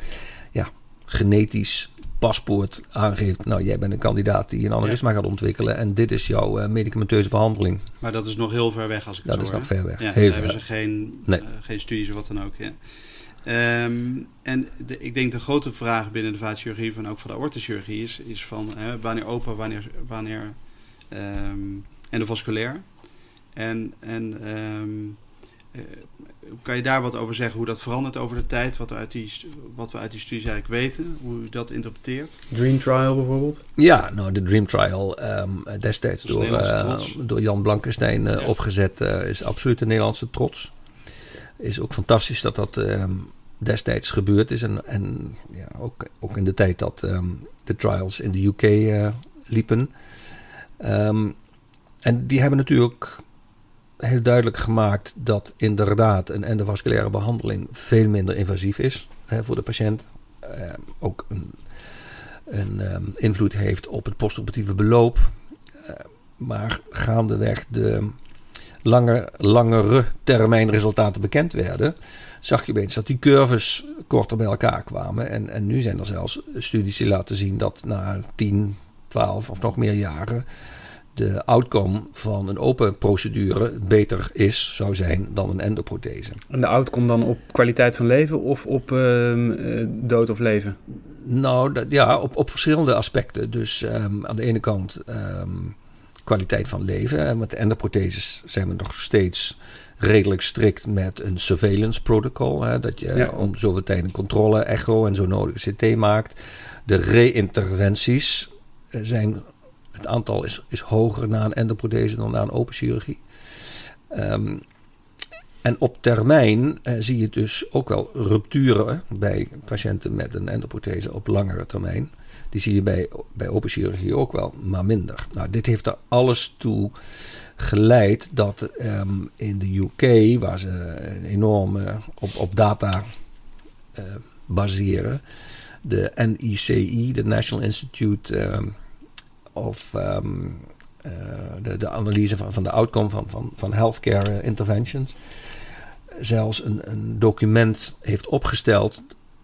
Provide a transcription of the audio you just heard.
genetisch paspoort aangeeft. Nou, jij bent een kandidaat die een aneurysma ja. gaat ontwikkelen. En dit is jouw uh, medicamenteuze behandeling. Maar dat is nog heel ver weg als ik dat het is hoor, nog ver weg. Ja, heel hebben ze geen, nee. uh, geen studies of wat dan ook. Ja. Um, en de, ik denk de grote vraag binnen de vaatchirurgie, van ook van de aortochirurgie, is, is van hè, wanneer open, wanneer, wanneer um, endovasculair. En, en um, kan je daar wat over zeggen, hoe dat verandert over de tijd, wat, uit die, wat we uit die studies eigenlijk weten, hoe u dat interpreteert? Dream Trial bijvoorbeeld? Ja, nou de Dream Trial um, destijds door, uh, door Jan Blankenstein uh, ja. opgezet uh, is absoluut een Nederlandse trots. Is ook fantastisch dat dat um, destijds gebeurd is en, en ja, ook, ook in de tijd dat um, de trials in de UK liepen. en die hebben natuurlijk heel duidelijk gemaakt dat inderdaad een endovasculaire behandeling veel minder invasief is hè, voor de patiënt. Uh, ook een, een um, invloed heeft op het postoperatieve beloop. Uh, maar gaandeweg de langer, langere termijn resultaten bekend werden, zag je opeens dat die curves korter bij elkaar kwamen. En, en nu zijn er zelfs studies die laten zien dat na 10, 12 of nog meer jaren de outcome van een open procedure beter is, zou zijn, dan een endoprothese. En de outcome dan op kwaliteit van leven of op uh, dood of leven? Nou, dat, ja, op, op verschillende aspecten. Dus um, aan de ene kant um, kwaliteit van leven. En met de endoprotheses zijn we nog steeds redelijk strikt met een surveillance protocol. Hè, dat je ja. om zoveel tijd een controle, echo en zo nodig CT maakt. De re-interventies zijn het aantal is, is hoger na een endoprothese dan na een open chirurgie. Um, en op termijn eh, zie je dus ook wel rupturen bij patiënten met een endoprothese op langere termijn. Die zie je bij, bij open chirurgie ook wel, maar minder. Nou, dit heeft er alles toe geleid dat um, in de UK, waar ze enorm uh, op, op data uh, baseren, de NICI, de National Institute ehm, of ehm, eh, de, de analyse van, van de outcome van, van, van healthcare interventions, zelfs een, een document heeft opgesteld